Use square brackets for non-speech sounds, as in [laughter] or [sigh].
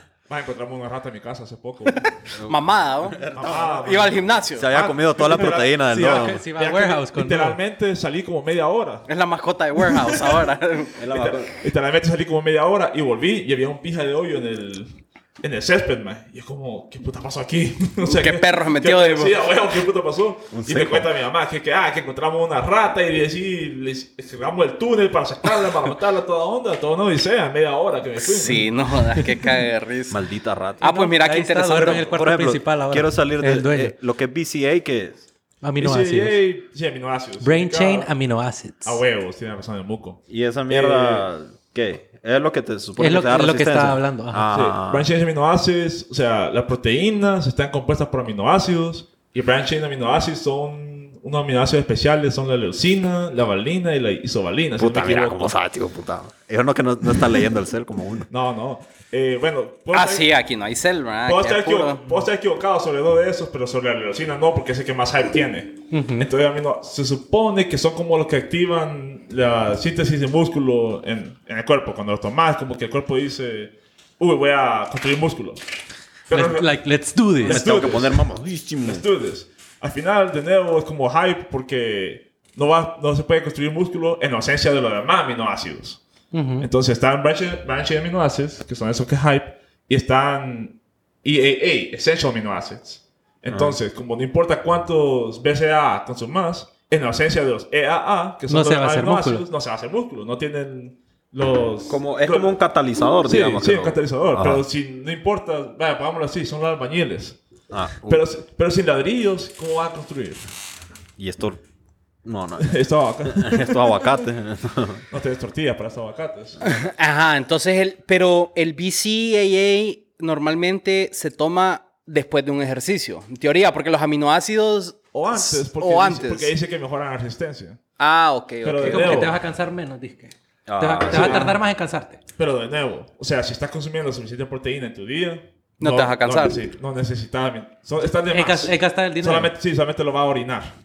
Más encontramos una rata en mi casa hace poco. güey. Mamada, ¿o? Mamada, güey. Iba al gimnasio. Se había comido toda la proteína del Sí, lobo. ah, que- Si va a Ya que warehouse con Literalmente salí como media hora. Es la mascota de Warehouse ahora. Él la bajó. Literalmente salí como media hora y volví y había un pija de hoyo en el, en el césped, man. Y es como, ¿qué puta pasó aquí? [laughs] o ¿Qué perro se metió qué- de- Sí, a huevo, ¿qué puta pasó? Un y me seco. cuenta mi mamá que, que, ah, que encontramos una rata y le sí, le cerramos el túnel para sacarla, para matarla, toda onda, todo una odisea, media hora que me [laughs] fui. Sí, no jodas, que cae de risa. Maldita rata. Ah, pues mira qué Ahí está, duerme en el interesante. cuarto principal ahora. quiero salir El de dueño. eh, lo que es BCA, que es- Aminoácidos. Sí, sí, aminoácidos. Brain chain Cada- aminoácidos. A huevos, tiene razón el muco. Y esa mierda, ¿qué? Es lo que te supone es lo- que te da es lo que resistencia. estaba hablando, ajá. Sí, Ah. Brain chain aminoácidos, o sea, las proteínas están compuestas por aminoácidos y brain chain aminoácidos son unos aminoácidos especiales, son la leucina, la valina y la isovalina. si no Puta, me mira equivoco. cómo sabe, tío, puta. Yo no que no, no está leyendo el cel como uno. [laughs] No, no. Eh, bueno, puedo Ah, estar- sí, aquí no hay selva. puedo aquí estar, es puro. equivo- puedo estar equivocado sobre dos de esos, pero sobre la leucina no, porque es el que más hype tiene. Entonces, a mí no- se supone que son como los que activan la síntesis de músculo en, en el cuerpo. Cuando lo tomas, como que el cuerpo dice, uy, voy a construir músculo. Pero Let's, like, let's do Me this. Let's- tengo que Estudios. poner mamadísimo. estudios. Al final, de nuevo, es como hype porque no, va, no se puede construir músculo en ausencia de los demás aminoácidos. Entonces están branche, branche de aminoácidos, que son esos que hype, y están EAA, essential aminoácidos. Entonces, como no importa cuántos BCAA consumas, en ausencia de los EAA, que son No se los va a hacer aminoácidos, músculo. no se va a hacer músculo, no tienen los... Como, es como un catalizador, Sí, digamos. sí, que un lo- catalizador, Ajá. pero si no importa, vaya, pongámoslo así, son los albañiles. Ah, uh, Pero, pero sin ladrillos, ¿cómo van a [laughs] construir? Y esto... No, no. [laughs] Esta vaca. Estos aguacates. No tenés tortillas para estos aguacates. Ajá, entonces, el, pero el BCAA normalmente se toma después de un ejercicio, en teoría, porque los aminoácidos... O antes, porque, o dice, antes. porque dice que mejoran la resistencia. Ah, ok, Pero ok. de Es como que nuevo, te vas a cansar menos, disque. Ah, te vas, te sí. vas a tardar más en cansarte. pero de nuevo, o sea, si estás consumiendo suficiente proteína en tu día... No te vas a cansar. No, necesi- no necesitas... amin- son- están de Es más. gas- es gastar el dinero. Solamente, sí, solamente lo va a orinar.